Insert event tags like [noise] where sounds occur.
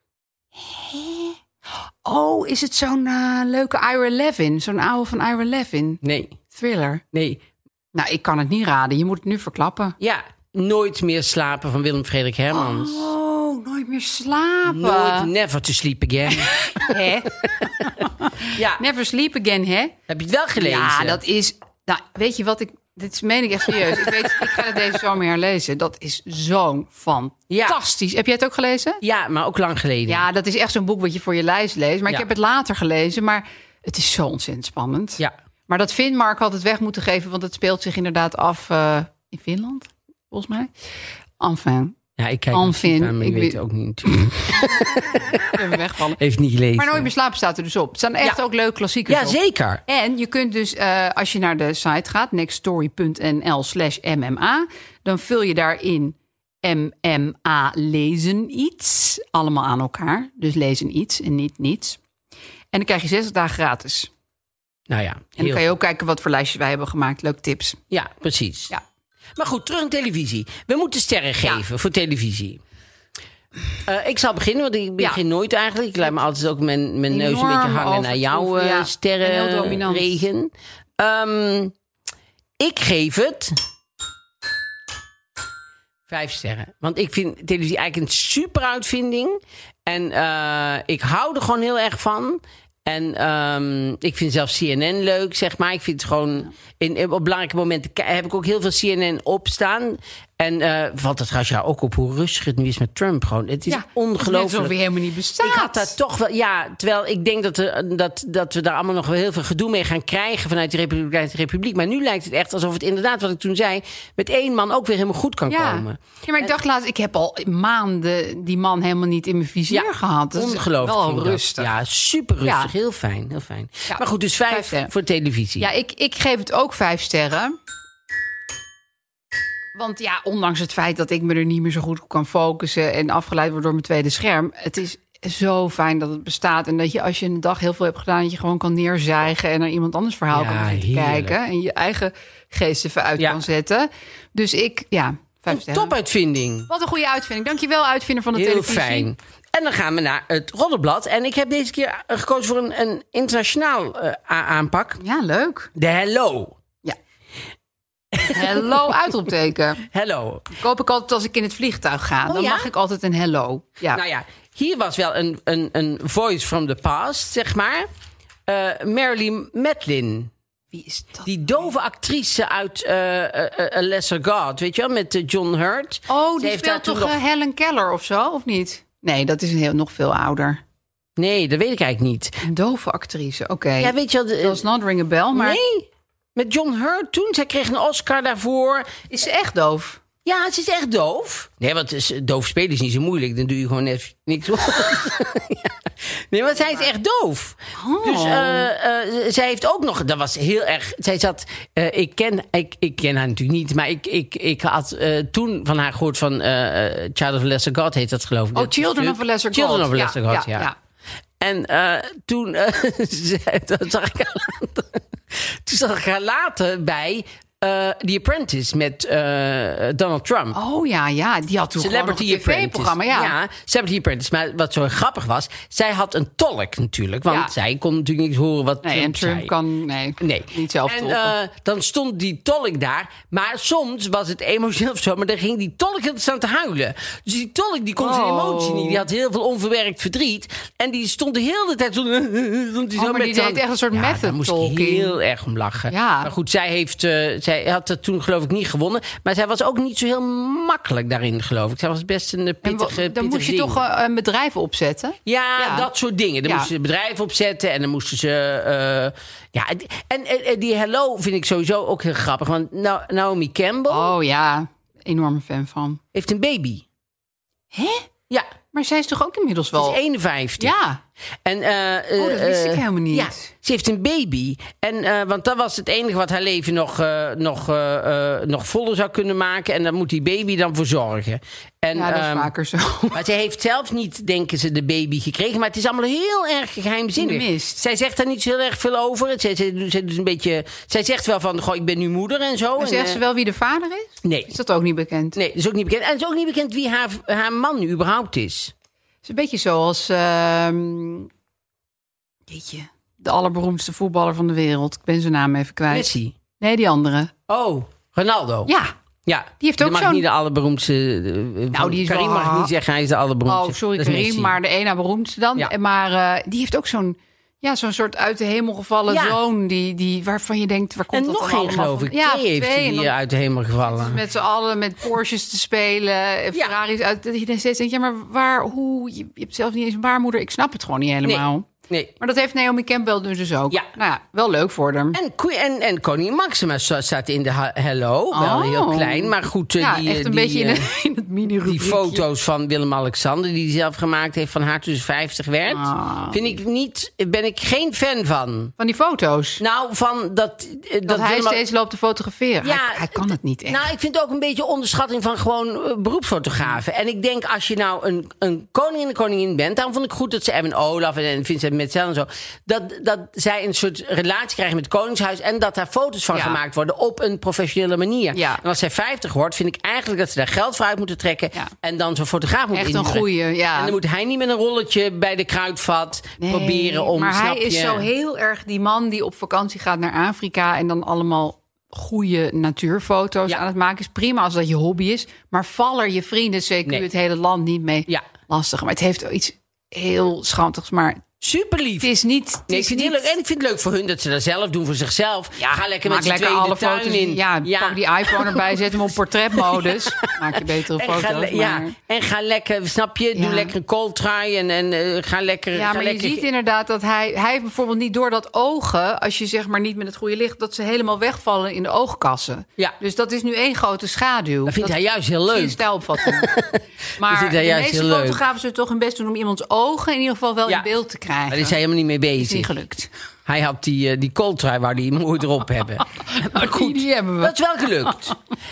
Oh, is het zo'n eh, leuke Ira Levin? Zo'n oude van Ira Levin? Nee, Thriller. nee. Nou, ik kan het niet raden. Je moet het nu verklappen. Ja, Nooit meer slapen van Willem Frederik Hermans. Oh, nooit meer slapen. Nooit never to sleep [laughs] again. [laughs] Hè? ja, Never sleep again, hè? heb je het wel gelezen? Ja, dat is. Nou, weet je wat ik. Dit is- meen ik echt serieus. ik, weet, ik ga het deze zomer herlezen. Dat is zo'n fantastisch. Heb jij het ook gelezen? Ja, maar ook lang geleden. Ja, dat is echt zo'n boek wat je voor je lijst leest. Maar Ja. ik heb het later gelezen. Maar het is zo ontzettend spannend. Ja. Maar dat Finnmark had het weg moeten geven, want het speelt zich inderdaad af eh, in Finland, volgens mij. Enfin, Ja, ik kijk Anvin, niet naar, maar ik ik weet weet- het ook niet. natuurlijk. even wegvallen. Heeft niet gelezen. Maar Nooit meer slapen staat er dus op. Het staan echt Ja. ook leuk klassiekers Ja, op. zeker. En je kunt dus, eh, als je naar de site gaat, nextstory.nl slash mma, dan vul je daarin mma lezen iets, allemaal aan elkaar. Dus lezen iets en niet niets. En dan krijg je 60 dagen gratis. En Nou ja, dan heel kan je ook kijken wat voor lijstjes wij hebben gemaakt. Leuke tips. goed. Ja, precies. Ja. Maar goed, terug naar televisie. We moeten sterren geven voor televisie. Eh, ik zal beginnen, want ik begin nooit eigenlijk. Ik laat me altijd ook mijn, mijn neus een beetje Enorme hangen naar jouw overtroef, ja. eh En heel dominant. sterrenregen. Ehm, ik geef het vijf sterren. Want ik vind televisie eigenlijk een super uitvinding. En eh, ik hou er gewoon heel erg van. En ehm, ik vind zelfs CNN leuk, zeg maar. Ik vind het gewoon... In, in- op belangrijke momenten ki- heb ik ook heel veel CNN opstaan. En eh valt het trouwens jou ook op hoe rustig het nu is met Trump gewoon. Het is Ja, ongelooflijk. Alsof hij helemaal niet bestaat. Ik had daar toch wel, ja, terwijl ik denk dat, er, dat, dat we daar allemaal nog wel heel veel gedoe mee gaan krijgen vanuit de Republiek. vanuit de Republiek. Maar nu lijkt het echt alsof het inderdaad, wat ik toen zei, met één man ook weer helemaal goed kan ja. komen. ja, maar ik dacht laatst, ik heb al maanden die man helemaal niet in mijn vizier gehad. Dat Ongelooflijk. Is vind wel ik dat. rustig. Ja, super rustig. Ja. Heel fijn, heel fijn. Ja, Maar goed, dus vijf, vijf sterren. voor televisie. Ja, ik, ik geef het ook vijf sterren. Want ja, ondanks het feit dat ik me er niet meer zo goed op kan focussen en afgeleid word door mijn tweede scherm, het is zo fijn dat het bestaat en dat je als je een dag heel veel hebt gedaan, dat je gewoon kan neerzijgen en naar iemand anders verhaal Ja, kan zitten heerlijk. kijken en je eigen geest even uit Ja. kan zetten. Dus ik, ja, vijf Een sterren. topuitvinding. Wat een goede uitvinding. Dankjewel uitvinder van de Heel televisie. fijn. En dan gaan we naar het Roddenblad. En ik heb deze keer eh, gekozen voor een, een internationaal eh, a- aanpak. Ja, leuk. De Hello. Ja. Hello uitroepteken. Hello. Koop ik altijd als ik in het vliegtuig ga. dan ja? mag ik altijd een hello. Ja. Nou ja, hier was wel een, een, een voice from the past, zeg maar. Eh Marilyn Madeline. Wie is dat? Die dove actrice uit eh, eh, eh, Lesser God, weet je wel, met eh, John Hurt. oh, Ze die heeft daar speelt toen toch nog- eh, Helen Keller of zo, of niet? Nee, dat is een heel, nog veel ouder. Nee, dat weet ik eigenlijk niet. Een dove actrice, oké. Ja, weet je wel... de- Does not ring a bell, maar Nee, met John Hurt toen. Zij kreeg een Oscar daarvoor. is ze echt doof? Ja, ze is echt doof. Nee, want eh, doof spelen is niet zo moeilijk. Dan doe je gewoon even niks. [laughs] Ja. Nee, want zij is echt doof. Dus eh, eh, zij heeft ook nog... Dat was heel erg... Zij zat... eh, ik, ken, ik, ik ken haar natuurlijk niet, maar ik, ik, ik had eh, toen van haar gehoord van... eh, eh, Child of a Lesser God heet dat, geloof ik. Oh, dat Children stuk. of a Lesser Children God. of a Lesser God, ja. En eh, toen, eh, [laughs] ze- dat zag ik haar later, [laughs] toen zag ik haar later bij eh, The Apprentice met eh, Donald Trump. Oh ja, ja. Die had toen gewoon nog een Celebrity tv-programma, Apprentice. ja. Celebrity Apprentice. Maar wat zo grappig was, zij had een tolk natuurlijk. Want Ja. zij kon natuurlijk niet horen wat Nee, Trump en Trump zei. kan nee, Nee. niet zelf en, tolken. eh, dan stond die tolk daar. Maar soms was het emotioneel of zo. Maar dan ging die tolk heel staan te huilen. Dus die tolk die kon zijn Oh. emotie niet. Die had heel veel onverwerkt verdriet. En die stond de hele tijd zo... [laughs] stond die Oh, zo maar met die de deed hand- echt een soort ja, daar method moest ik talking. heel erg om lachen. Ja. Maar goed, zij, heeft, eh, zij had dat toen geloof ik niet gewonnen. Maar zij was ook niet zo heel makkelijk daarin geloof ik. Zij was best een eh, En wa- pittige dan moest je pittig toch ding. eh, een bedrijf opzetten? Ja, Ja. dat soort dingen. Daar Ja. moesten ze bedrijven opzetten en dan moesten ze. eh, ja, en, en, en die Hello vind ik sowieso ook heel grappig. Want Na- Naomi Campbell Oh ja, enorme fan van. heeft een baby. Hè? Ja, Maar zij is toch ook inmiddels ze wel... is 51. Ja, En, eh, Oh, dat wist eh, ik helemaal niet. Ja, ze heeft een baby. En, eh, want dat was het enige wat haar leven nog, eh, nog, eh, eh, nog voller zou kunnen maken. En daar moet die baby dan voor zorgen. En, Ja, dat is ehm, vaker zo. Maar ze [laughs] heeft zelf niet, denken ze, de baby gekregen. Maar het is allemaal heel erg geheimzinnig. In de mist. Zij zegt daar niet zo heel erg veel over. Zij, zij, doet- zij, doet een beetje, zij zegt wel van, goh, ik ben nu moeder en zo. Maar En, zegt eh, ze wel wie de vader is? Nee. Is dat ook niet bekend? Nee, dat is ook niet bekend. En het is ook niet bekend wie haar, haar man nu überhaupt is. Het is een beetje zoals... ehm jeetje, de allerberoemdste voetballer van de wereld. Ik ben zijn naam even kwijt. Messi. Nee, die andere. Oh, Ronaldo. Ja. Ja, Die heeft ook mag zo'n- niet de allerberoemdste. eh, van- Nou, die is Karim wel- mag niet zeggen hij is de allerberoemdste. Oh, sorry Dat is Karim, Messi. maar de ene beroemdste dan. Ja. En Maar eh, die heeft ook zo'n... Ja, zo'n soort uit de hemel gevallen Ja. zoon. Die, die, waarvan je denkt, waar komt En dat nog dan één, allemaal geloof van? ik. Ja, twee heeft twee. hij En dan hier uit de hemel gevallen. Met z'n allen met Porsches te spelen, en Ja. Ferraris uit. Dat je dan steeds denkt, ja, maar waar, hoe? Je, je hebt zelf niet eens een baarmoeder. Ik snap het gewoon niet helemaal. Nee. Maar dat heeft Naomi Campbell nu dus ook. Ja. Nou ja, wel leuk voor hem. En, koe- en, en koningin Maxima sta- staat in de ha- Hello. Wel Oh. heel klein, maar goed. eh, ja, die, eh, echt een die, beetje in, eh, het- [laughs] in het mini [laughs] Die foto's van Willem-Alexander die hij zelf gemaakt heeft van haar tussen 50 werd. Ah. Vind ik niet, ben ik geen fan van. Van die foto's. Nou, van dat... eh, dat hij Willem- steeds loopt te fotograferen. Ja, hij, hij kan het niet echt. Nou, ik vind het ook een beetje onderschatting van gewoon eh, beroepsfotografen. En ik denk, als je nou een, een koning en een koningin bent... daarom vond ik goed dat ze Emma Olaf en, en Vincent Metzel en zo... Dat, dat zij een soort relatie krijgen met het Koningshuis... en dat daar foto's van Ja. gemaakt worden op een professionele manier. Ja. En als zij 50 wordt, vind ik eigenlijk dat ze daar geld voor uit moeten trekken... Ja. en dan zo'n fotograaf moet Echt een inhuren. goeie, ja. En dan moet hij niet met een rolletje bij de kruidvat Nee, proberen om... Maar snap hij is je? zo heel erg die man die op vakantie gaat naar Afrika en dan allemaal goede natuurfoto's Ja. aan het maken is. Prima als dat je hobby is, maar val er je vrienden, CQ, Nee. het hele land niet mee Ja. lastig. Maar het heeft iets heel schandigs, maar het Super lief. is niet. Het Nee, ik is vind het niet, heel leuk. En ik vind het leuk voor hun dat ze dat zelf doen voor zichzelf. Ga lekker maak met z'n lekker tweeën alle de tuin foto's in. Ja, pak die iPhone erbij, zet hem op portretmodus, [laughs] maak je betere En foto's. ga, le- ja, maar- en ga lekker, snap je? Ja. Doe lekker een kooltrui en, en eh, ga lekker... Ja, ga maar je lekker- ziet inderdaad dat hij... Hij heeft bijvoorbeeld niet door dat ogen... als je zeg maar niet met het goede licht... dat ze helemaal wegvallen in de oogkassen. Ja. Dus dat is nu één grote schaduw. Dat vindt hij juist heel is een leuk. [laughs] stijlopvatting. Dat maar vindt de hij juist meeste heel leuk. fotografen zullen toch hun best doen... om iemands ogen in ieder geval wel Ja. in beeld te krijgen. Maar daar is hij helemaal niet mee Is niet bezig. gelukt. Hij had die, eh, die kooltrui waar hij mooi erop [laughs] hebben. Maar Die- die hebben we. dat is wel gelukt.